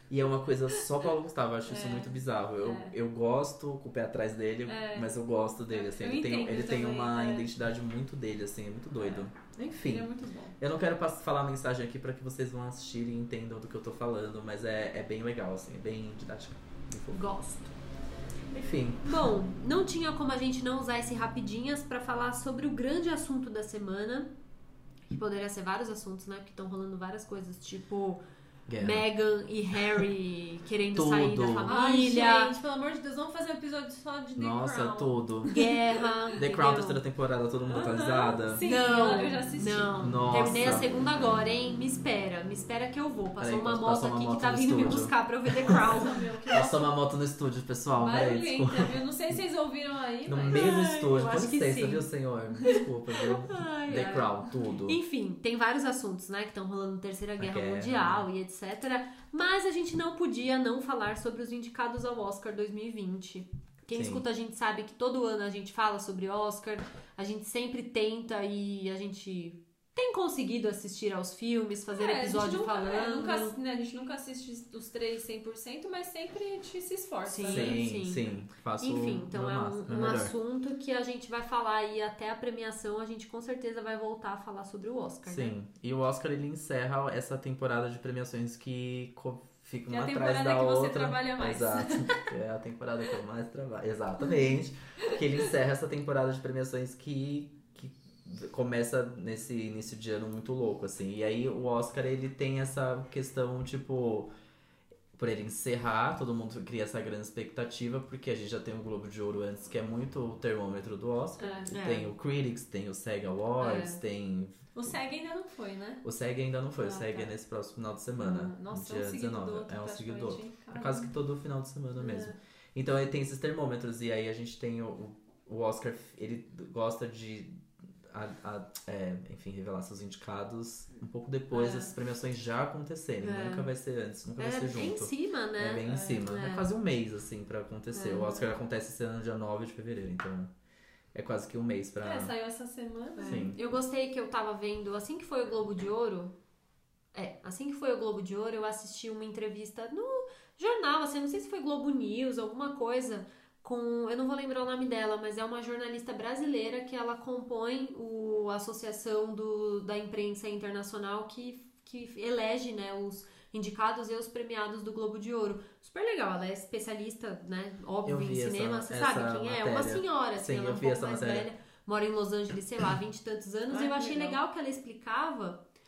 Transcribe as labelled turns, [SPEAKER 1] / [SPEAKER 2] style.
[SPEAKER 1] E é uma coisa só Paulo Gustavo, eu acho isso
[SPEAKER 2] É.
[SPEAKER 1] muito bizarro. Eu,
[SPEAKER 2] É.
[SPEAKER 1] eu gosto com o pé atrás dele,
[SPEAKER 2] É.
[SPEAKER 1] mas eu gosto dele, assim.
[SPEAKER 2] Eu
[SPEAKER 1] Ele tem,
[SPEAKER 2] entendo
[SPEAKER 1] ele tem
[SPEAKER 2] também,
[SPEAKER 1] uma
[SPEAKER 2] é.
[SPEAKER 1] identidade muito dele, assim, é muito doido.
[SPEAKER 2] Ele é
[SPEAKER 1] Enfim.
[SPEAKER 2] muito bom.
[SPEAKER 1] Eu não quero pass- falar a mensagem aqui pra que vocês vão assistir e entendam do que eu tô falando, mas é, é bem legal, assim, é bem didática. bem fofa.
[SPEAKER 3] Gosto.
[SPEAKER 1] Enfim,
[SPEAKER 3] Bom, não tinha como a gente não usar esse rapidinhas pra falar sobre o grande assunto da semana. Que poderia ser vários assuntos, né? Porque estão rolando várias coisas, tipo
[SPEAKER 1] guerra.
[SPEAKER 3] Meghan e Harry querendo sair da
[SPEAKER 1] É. Tudo.
[SPEAKER 3] família,
[SPEAKER 2] Ai, gente, pelo amor de Deus, vamos fazer um episódio só de The
[SPEAKER 1] Nossa,
[SPEAKER 2] Crown.
[SPEAKER 1] tudo.
[SPEAKER 3] guerra.
[SPEAKER 1] The Crown tá
[SPEAKER 3] entendeu?
[SPEAKER 1] terceira temporada, todo mundo tá atualizada.
[SPEAKER 2] Sim,
[SPEAKER 3] não,
[SPEAKER 2] eu já assisti.
[SPEAKER 3] Não,
[SPEAKER 1] Nossa.
[SPEAKER 3] terminei a segunda agora, hein? Me espera, me espera que eu vou. Passou
[SPEAKER 1] Peraí,
[SPEAKER 3] uma
[SPEAKER 1] passa-
[SPEAKER 3] moto
[SPEAKER 1] passa uma
[SPEAKER 3] aqui que
[SPEAKER 1] moto
[SPEAKER 3] tá
[SPEAKER 1] no
[SPEAKER 3] vindo me
[SPEAKER 1] estúdio.
[SPEAKER 3] buscar pra eu ver The Crown.
[SPEAKER 2] Nossa, meu, que
[SPEAKER 1] Passou uma moto no estúdio, pessoal, velho. Desculpa.
[SPEAKER 2] barulhenta, viu? Não sei se vocês ouviram aí,
[SPEAKER 1] No
[SPEAKER 2] mas...
[SPEAKER 1] meio do
[SPEAKER 3] Ai, eu
[SPEAKER 1] estúdio, com
[SPEAKER 3] acho que
[SPEAKER 1] licença,
[SPEAKER 3] sim.
[SPEAKER 1] viu, senhor? Desculpa, viu?
[SPEAKER 3] Ai,
[SPEAKER 1] The
[SPEAKER 3] ai.
[SPEAKER 1] Crown, tudo.
[SPEAKER 3] Enfim, tem vários assuntos, né, que estão rolando Terceira Guerra
[SPEAKER 1] guerra, né.
[SPEAKER 3] Mundial e etc. Mas a gente não podia não falar sobre os indicados ao Oscar 2020. Quem
[SPEAKER 1] Sim.
[SPEAKER 3] escuta a gente sabe que todo ano a gente fala sobre Oscar, a gente sempre tenta e a gente tem conseguido assistir aos filmes, fazer
[SPEAKER 2] É, a gente
[SPEAKER 3] episódio
[SPEAKER 2] nunca-
[SPEAKER 3] falando.
[SPEAKER 2] é, nunca- né, a gente nunca assiste os três 100%, mas sempre a gente se esforça.
[SPEAKER 3] Sim.
[SPEAKER 2] né?
[SPEAKER 1] Sim, sim. Faço
[SPEAKER 3] Enfim, então
[SPEAKER 1] meu
[SPEAKER 3] é
[SPEAKER 1] máximo,
[SPEAKER 3] um,
[SPEAKER 1] meu
[SPEAKER 3] um
[SPEAKER 1] melhor.
[SPEAKER 3] assunto que a gente vai falar aí até a premiação, a gente com certeza vai voltar a falar sobre o Oscar, né?
[SPEAKER 1] Sim. E o Oscar ele encerra essa temporada de premiações que co- fica
[SPEAKER 2] Que é
[SPEAKER 1] uma
[SPEAKER 2] a
[SPEAKER 1] atrás
[SPEAKER 2] temporada
[SPEAKER 1] da
[SPEAKER 2] que você
[SPEAKER 1] outra.
[SPEAKER 2] trabalha mais.
[SPEAKER 1] Exato. É a temporada que eu mais trabalho. Exatamente. que ele encerra essa temporada de premiações que, que começa nesse início de ano muito louco, assim. E aí o Oscar ele tem essa questão, tipo. Por ele encerrar, todo mundo cria essa grande expectativa, porque a gente já tem o Globo de Ouro antes, que é muito o termômetro do Oscar.
[SPEAKER 2] É.
[SPEAKER 3] É.
[SPEAKER 1] Tem o Critics, tem o SEG Awards, tem
[SPEAKER 2] O SEG ainda não foi, né?
[SPEAKER 1] o SEG ainda não foi,
[SPEAKER 2] Ah,
[SPEAKER 1] o SEG
[SPEAKER 2] tá.
[SPEAKER 1] é nesse próximo final de semana.
[SPEAKER 3] Hum,
[SPEAKER 2] Nossa,
[SPEAKER 1] dia
[SPEAKER 2] um seguido
[SPEAKER 1] 19.
[SPEAKER 2] do outro,
[SPEAKER 1] é um seguido do outro.
[SPEAKER 2] praticamente,
[SPEAKER 1] É
[SPEAKER 2] hein?
[SPEAKER 1] quase que todo final de semana
[SPEAKER 3] É.
[SPEAKER 1] mesmo. Então ele tem esses termômetros, e aí a gente tem o, o- o Oscar, ele gosta de. a- a- é, enfim, revelar seus indicados um pouco depois
[SPEAKER 2] É.
[SPEAKER 1] dessas premiações já acontecerem.
[SPEAKER 3] É.
[SPEAKER 1] Nunca vai ser antes, nunca vai
[SPEAKER 3] É
[SPEAKER 1] ser
[SPEAKER 3] bem em
[SPEAKER 1] junto.
[SPEAKER 3] cima, né?
[SPEAKER 1] É bem em cima.
[SPEAKER 3] É.
[SPEAKER 1] É. quase um mês, assim, pra acontecer.
[SPEAKER 3] É.
[SPEAKER 1] O Oscar acontece esse ano, dia 9 de fevereiro, então é quase que um mês pra.
[SPEAKER 2] É, saiu essa semana.
[SPEAKER 3] É.
[SPEAKER 1] Sim.
[SPEAKER 3] Eu gostei que eu tava vendo, assim que foi o Globo de Ouro. É, assim que foi o Globo de Ouro, eu assisti uma entrevista no jornal, assim, não sei se foi Globo News, alguma coisa, com. Eu não vou lembrar o nome dela, mas é uma jornalista brasileira que ela compõe o, a associação do, da imprensa internacional que, que elege, né, os indicados e os premiados do Globo de Ouro. Super legal, ela é especialista, né, óbvio,
[SPEAKER 1] Eu
[SPEAKER 3] em
[SPEAKER 1] vi essa-
[SPEAKER 3] cinema, você
[SPEAKER 1] essa
[SPEAKER 3] sabe quem é? Uma
[SPEAKER 1] matéria.
[SPEAKER 3] senhora, assim,
[SPEAKER 1] Sim,
[SPEAKER 3] ela é
[SPEAKER 1] eu
[SPEAKER 3] um
[SPEAKER 1] vi
[SPEAKER 3] pouco
[SPEAKER 1] essa
[SPEAKER 3] mais
[SPEAKER 1] matéria.
[SPEAKER 3] velha mora em Los Angeles, sei lá, vinte e tantos anos,
[SPEAKER 2] Ah,
[SPEAKER 3] e eu
[SPEAKER 2] que
[SPEAKER 3] achei legal.
[SPEAKER 2] legal.
[SPEAKER 3] que ela explicava